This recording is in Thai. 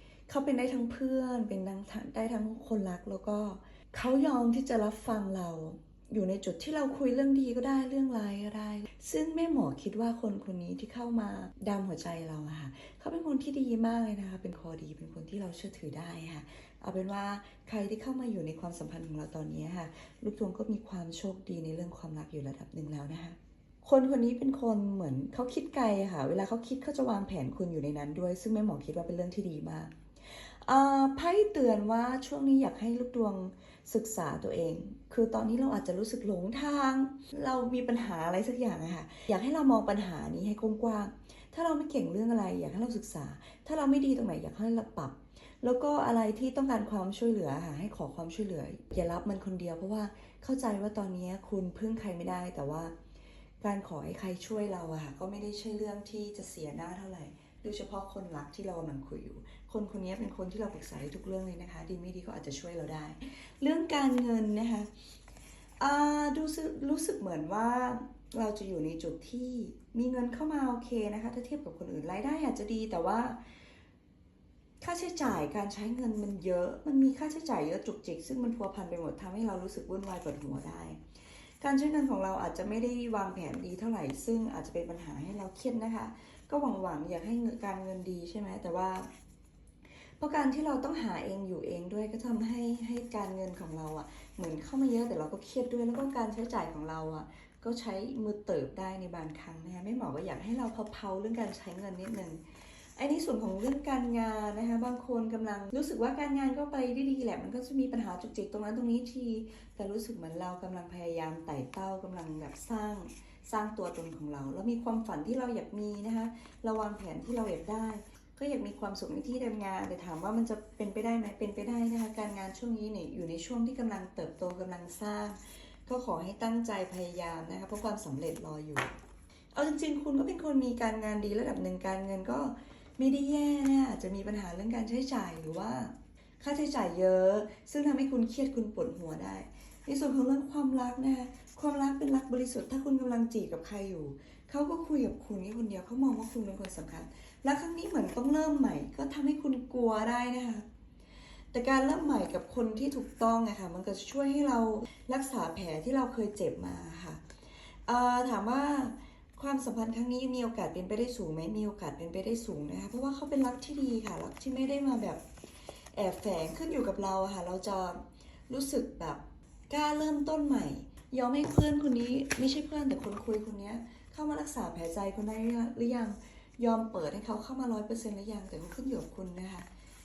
เขาเป็นได้ทั้งเพื่อน เป็นได้ทั้งคนรักแล้วก็ เขายอมที่จะรับฟังเรา อยู่ในจุดที่เราคุยเรื่องดีก็ได้เรื่องร้ายก็ได้ ซึ่งแม่หมอคิดว่าคนคนนี้ที่เข้ามาดามหัวใจเราค่ะ เขาเป็นคนที่ดีมากเลยนะคะ เป็นคอดี เป็นคนที่เราเชื่อถือได้ค่ะ เอาเป็นว่าใครที่เข้ามาอยู่ในความสัมพันธ์ของเราตอนนี้ค่ะ ลูกดวงก็มีความโชคดีในเรื่องความรักอยู่ระดับหนึ่งแล้วนะคะคนคนนี้เป็นคนเหมือนเขาคิดไกลค่ะ เวลาเขาคิดเขาจะวางแผนคุณอยู่ในนั้นด้วย ซึ่งแม่หมอคิดว่าเป็นเรื่องที่ดีมาก ไพ่เตือนว่าช่วงนี้อยากให้ลูกดวงศึกษาตัวเอง คือตอนนี้เราอาจจะรู้สึกหลงทาง เรามีปัญหาอะไรสักอย่างอะค่ะ อยากให้เรามองปัญหานี้ให้กว้างๆ ถ้าเราไม่เก่งเรื่องอะไร อยากให้เราศึกษา ถ้าเราไม่ดีตรงไหนอยากให้เราปรับ แล้วก็อะไรที่ต้องการความช่วยเหลือค่ะให้ขอความช่วยเหลือ อย่ารับมันคนเดียวเพราะว่าเข้าใจว่าตอนนี้คุณพึ่งใครไม่ได้ แต่ว่า การขอให้ใครช่วยเราอะค่ะก็ไม่ได้ใช่เรื่องที่จะเสียหน้าเท่าไหร่โดยเฉพาะคนรักที่เรากำลังคุยอยู่ คนคนนี้เป็นคนที่เราปรึกษาทุกเรื่องเลยนะคะ ดีไม่ดีก็อาจจะช่วยเราได้ เรื่องการเงินนะคะดูสึกรู้สึกเหมือนว่าเราจะอยู่ในจุดที่มีเงินเข้ามาโอเคนะคะ ถ้าเทียบกับคนอื่นรายได้อาจจะดีแต่ว่า ค่าใช้จ่ายการใช้เงินมันเยอะ มันมีค่าใช้จ่ายเยอะจุกจิกซึ่งมันพัวพันไปหมดทำให้เรารู้สึกวุ่นวายปวดหัวได้ การใช้เงินของเราอาจจะไม่ได้วางแผนดีเท่าไหร่ ซึ่งอาจจะเป็นปัญหาให้เราเครียดนะคะ ก็หวังหวังๆอยากให้เงินการเงินดีใช่ไหมแต่ว่า ราะการที่เราต้องหาเองอยู่เองด้วยก็ทำให้ให้การเงินของเราอะ่ะ เหมือนเข้ามาเยอะแต่เราก็เครียดด้วย แล้วก็การใช้จ่ายของเราอะ่ะ ก็ใช้มือเติบได้ในบางครั้งนะคะไม่หมอก็อยากให้เราเผาๆเรื่องการใช้เงินนิดนึงไอ้ในส่วนของเรื่องการงานนะคะบางคนกำลังรู้สึกว่าการงานก็ไปได้ดีแหละ มันก็จะมีปัญหาจุกจิกตรงนั้นตรงนี้ที แต่รู้สึกเหมือนเรากำลังพยายามไต่เต้ากำลังแบบสร้างสร้างตัวตนของเราแล้วมีความฝันที่เราอยากมีนะคะเราวางแผนที่เราอยากได้ ก็อยากมีความสุขในที่ทำงานแต่ถามว่ามันจะเป็นไปได้ไหมเป็นไปได้นะคะการงานช่วงนี้เนี่ยอยู่ในช่วงที่กำลังเติบโตกำลังสร้าง ก็ขอให้ตั้งใจพยายามนะคะเพราะความสำเร็จรออยู่ เอาจริง ๆ คุณก็เป็นคนมีการงานดีระดับหนึ่งการเงินก็ไม่ได้แย่นะอาจจะมีปัญหาเรื่องการใช้จ่ายหรือว่า ค่าใช้จ่ายเยอะ ซึ่งทำให้คุณเครียดคุณปวดหัวได้ ในส่วนของเรื่องความรักนะคะความรักเป็นรักบริสุทธิ์ถ้าคุณกำลังจีบกับใครอยู่เขาก็คุยกับคุณแค่คนเดียวเขามองว่าคุณเป็นคนสำคัญ และครั้งนี้เหมือนต้องเริ่มใหม่ ก็ทำให้คุณกลัวได้นะคะแต่การเริ่มใหม่กับคนที่ถูกต้องอะคะมันก็จะช่วยให้เรารักษาแผลที่เราเคยเจ็บมาค่ะถามว่าความสัมพันธ์ครั้งนี้มีโอกาสเป็นไปได้สูงไหมมีโอกาสเป็นไปได้สูงนะคะเพราะว่าเขาเป็นรักที่ดีค่ะรักที่ไม่ได้มาแบบแอบแฝงขึ้นอยู่กับเราค่ะ เราจะรู้สึกแบบ กล้าเริ่มต้นใหม่ ยอมให้เพื่อนคนนี้ไม่ใช่เพื่อนแต่คนคุยคนนี้เข้ามารักษาแผลใจคนได้หรือยังยอมเปิดให้เขาเข้ามาร้อยเปอร์เซ็นต์หรือยังแต่ก็ขึ้นอยู่กับคุณนะคะ